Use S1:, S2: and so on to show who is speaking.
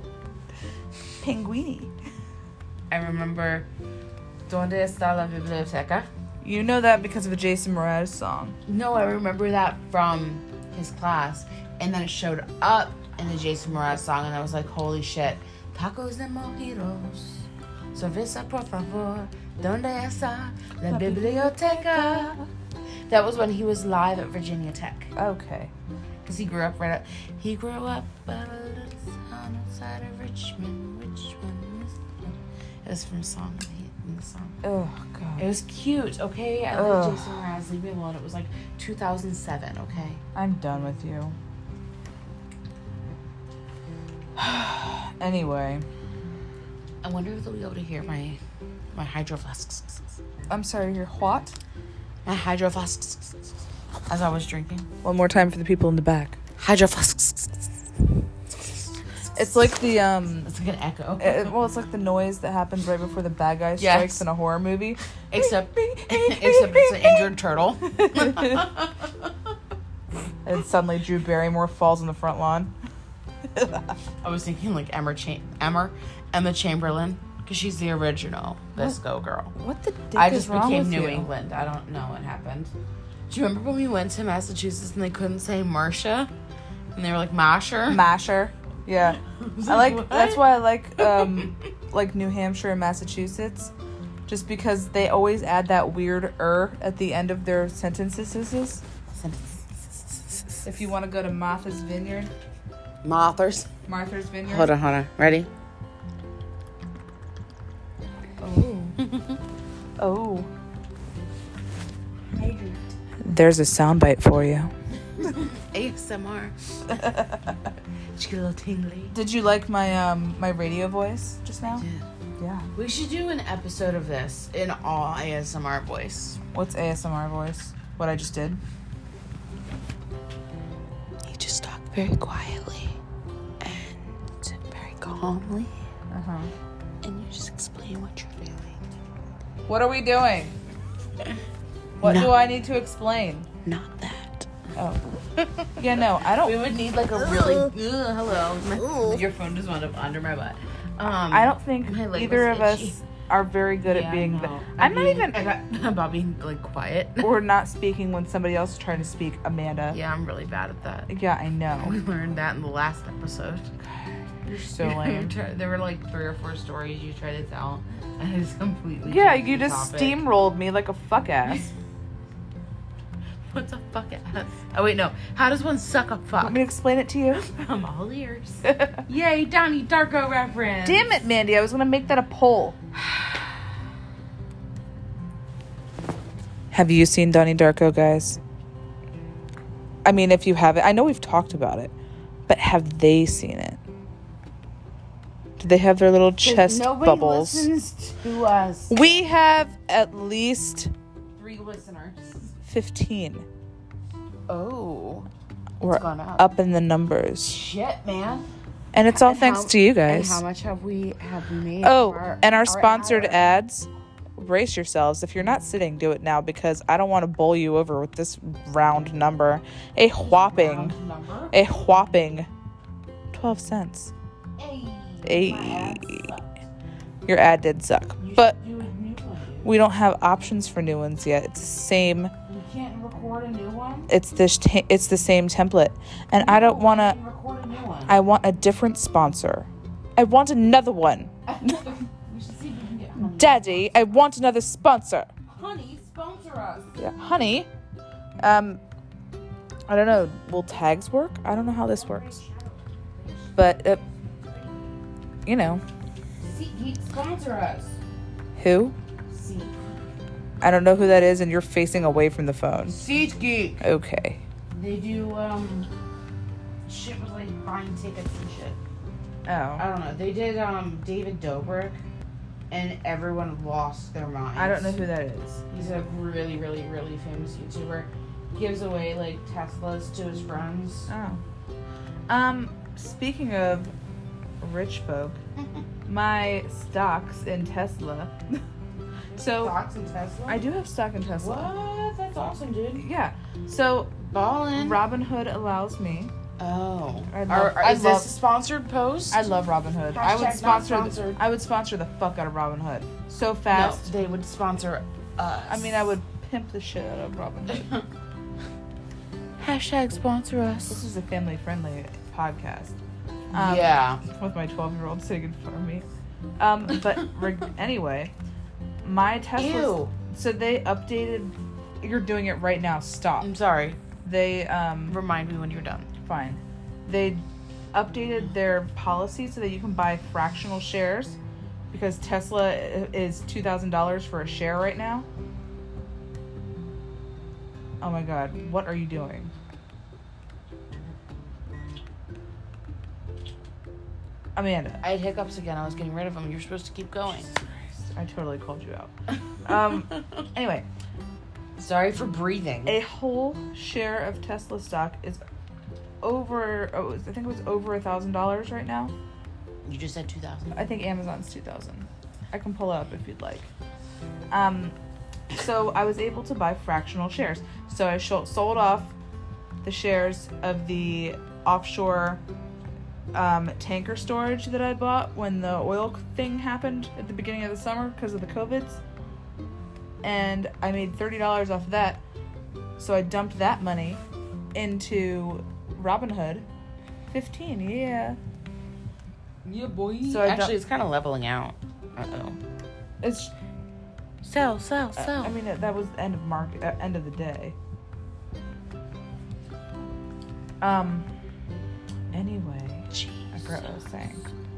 S1: Pinguini.
S2: I remember, ¿Dónde está la biblioteca?
S1: You know that because of a Jason Mraz song.
S2: No, I remember that from his class, and then it showed up in the Jason Mraz song, and I was like, "Holy shit!" Tacos and mojitos, cerveza por favor, donde está la biblioteca? That was when he was live at Virginia Tech,
S1: Okay.
S2: because he grew up right up. He grew up at a little town outside of Richmond. Richmond. Richmond. It was from song. In the song.
S1: Oh
S2: It
S1: god.
S2: was cute, okay? I
S1: Ugh.
S2: love Jason Mraz. Leave me alone. It was like 2007, okay?
S1: I'm done with you. anyway,
S2: I wonder if they'll be able to hear my my hydro flasks.
S1: I'm sorry. You're what?
S2: My hydro flasks. As I was drinking.
S1: One more time for the people in the back.
S2: Hydro flasks.
S1: It's like the um.
S2: It's like an echo.
S1: It, well, it's like the noise that happens right before the bad guy strikes
S2: Yes.
S1: in a horror movie.
S2: except except it's an injured turtle.
S1: And suddenly Drew Barrymore falls on the front lawn.
S2: I was thinking like Emma Cha- Emma Emma Chamberlain because she's the original Visco girl.
S1: What the dick
S2: I
S1: is
S2: just
S1: wrong
S2: became
S1: with
S2: New
S1: you?
S2: England. I don't know what happened. Do you remember when we went to Massachusetts and they couldn't say Marcia? And they were like Masher?
S1: Masher. Yeah.
S2: was
S1: I like
S2: like, "What?"
S1: that's why I like um like New Hampshire and Massachusetts. Just because they always add that weird er at the end of their sentences. If you want to go to Martha's Vineyard,
S2: Mothers.
S1: Martha's Vineyard.
S2: Hold on, hold on. Ready?
S1: Oh. oh. There's a soundbite for you.
S2: ASMR. Did you get a little tingly?
S1: Did you like my um my radio voice just now?
S2: Yeah.
S1: Yeah.
S2: We should do an episode of this in all ASMR voice.
S1: What's ASMR voice? What I just did?
S2: You just talk very quietly and very calmly,
S1: Uh
S2: Uh-huh.
S1: huh.
S2: and you just explain what you're doing.
S1: What are we doing? What
S2: No.
S1: do I need to explain?
S2: Not that.
S1: Oh. Yeah, no, I
S2: We
S1: don't.
S2: would need like a really. Ugh, hello. My, your phone just wound up under my butt. Um,
S1: I don't think
S2: My leg
S1: either
S2: was
S1: of
S2: itchy.
S1: us are very good
S2: Yeah,
S1: at
S2: I
S1: being. The,
S2: know.
S1: I'm not
S2: being-
S1: even.
S2: I got about being like quiet.
S1: We're not speaking when somebody else is trying to speak, Amanda.
S2: yeah, I'm really bad at that.
S1: Yeah, I know.
S2: We learned that in the last episode.
S1: You're so lame.
S2: there were like three or four stories you tried to tell, and it's completely.
S1: Yeah,
S2: changed
S1: you
S2: the
S1: just
S2: topic.
S1: steamrolled me like a fuck ass.
S2: What the fuck? Ass? Oh wait, no. How does one suck a
S1: Want
S2: fuck?
S1: me to explain it to you?
S2: I'm all ears.
S1: Damn
S2: Yay, Donnie Darko reference.
S1: it, Mandy. I was going to make that a poll. Have you seen Donnie Darko, guys? I mean, if you haven't, I know we've talked about it, but have they seen it? Do they have their little chest
S2: Nobody
S1: bubbles?
S2: listens to us.
S1: We have at least
S2: Three listeners.
S1: 15.
S2: Oh,
S1: We're
S2: gone up.
S1: up in the numbers.
S2: shit, man.
S1: And it's all
S2: And
S1: thanks
S2: how-
S1: to you
S2: And
S1: guys.
S2: how much have we have we made?
S1: Oh,
S2: for
S1: and our sponsored
S2: hour?
S1: ads. Brace yourselves. If you're not sitting, do it now because I don't want to bowl you over with this round number. A whopping,
S2: Round number.
S1: a whopping 12 cents.
S2: Hey,
S1: Hey.
S2: my ass sucks.
S1: Your ad did suck.
S2: You should
S1: But
S2: do a new one, dude.
S1: we don't have options for new ones yet. It's the same
S2: we can't record a new one.
S1: it's this ta- it's the same template. And I don't want
S2: We
S1: to
S2: can record a new one.
S1: I want a different sponsor. I want another one.
S2: we should see if we can get honey.
S1: Daddy, I want another sponsor.
S2: honey sponsor us.
S1: Yeah, honey. Um, I don't know. Will tags work? I don't know how this works. But uh, you know
S2: SeatGeek sponsor us.
S1: who?
S2: Seat.
S1: I don't know who that is, and you're facing away from the phone.
S2: SeatGeek.
S1: Okay.
S2: They do um shit with like buying tickets and shit. I
S1: Oh,
S2: don't know. They did um David Dobrik, and everyone lost their minds.
S1: I don't know who that is.
S2: He's a really, really, really famous YouTuber. Gives away like Teslas to his friends.
S1: Oh. Um, speaking of rich folk, my stocks in Tesla. so
S2: Stocks and Tesla.
S1: I do have stock in Tesla.
S2: What? That's awesome, dude.
S1: Yeah. So
S2: Ballin.
S1: Robinhood allows me.
S2: Oh.
S1: I love-
S2: Are-
S1: I
S2: is
S1: love-
S2: this a sponsored post?
S1: I love Robin Hood. I
S2: Hashtag
S1: would
S2: not
S1: sponsor. The,
S2: sponsored.
S1: I would sponsor the fuck out of Robin Hood so
S2: No,
S1: fast.
S2: they would sponsor us.
S1: I mean, I would pimp the shit out of Robin Hood.
S2: Hashtag sponsor
S1: This
S2: us.
S1: is a family friendly podcast. um,
S2: yeah.
S1: With my 12 year old sitting in front of me. Um, but reg- anyway, my Tesla.
S2: Ew.
S1: So they updated. You're doing it right now. Stop.
S2: I'm sorry.
S1: They um
S2: Remind me when you're done.
S1: fine. They updated their policy so that you can buy fractional shares because Tesla i- is two thousand dollars for a share right now. Oh my god, what are you doing? Amanda.
S2: I had hiccups again. I was getting rid of them. You're supposed to keep going.
S1: Christ, I totally called you out. Um, anyway,
S2: sorry for breathing.
S1: a whole share of Tesla stock is over. Oh, I think it was over a thousand dollars right now.
S2: you just said 2000.
S1: I think Amazon's 2000. I can pull it up if you'd like. Um, so I was able to buy fractional shares. So I sho- sold off the shares of the offshore um, tanker storage that I bought when the oil thing happened at the beginning of the summer because of the COVIDs. And I made $30 off of that. So I dumped that money into Robinhood. 15, yeah.
S2: Yeah, boy.
S1: So
S2: So
S1: I don't-
S2: Actually, it's kind of leveling out. Uh oh.
S1: It's
S2: Sell, sell,
S1: I-
S2: sell.
S1: Uh, I mean, that- that was the end of market, uh, end of the day. Um. Anyway, I forgot what I was saying.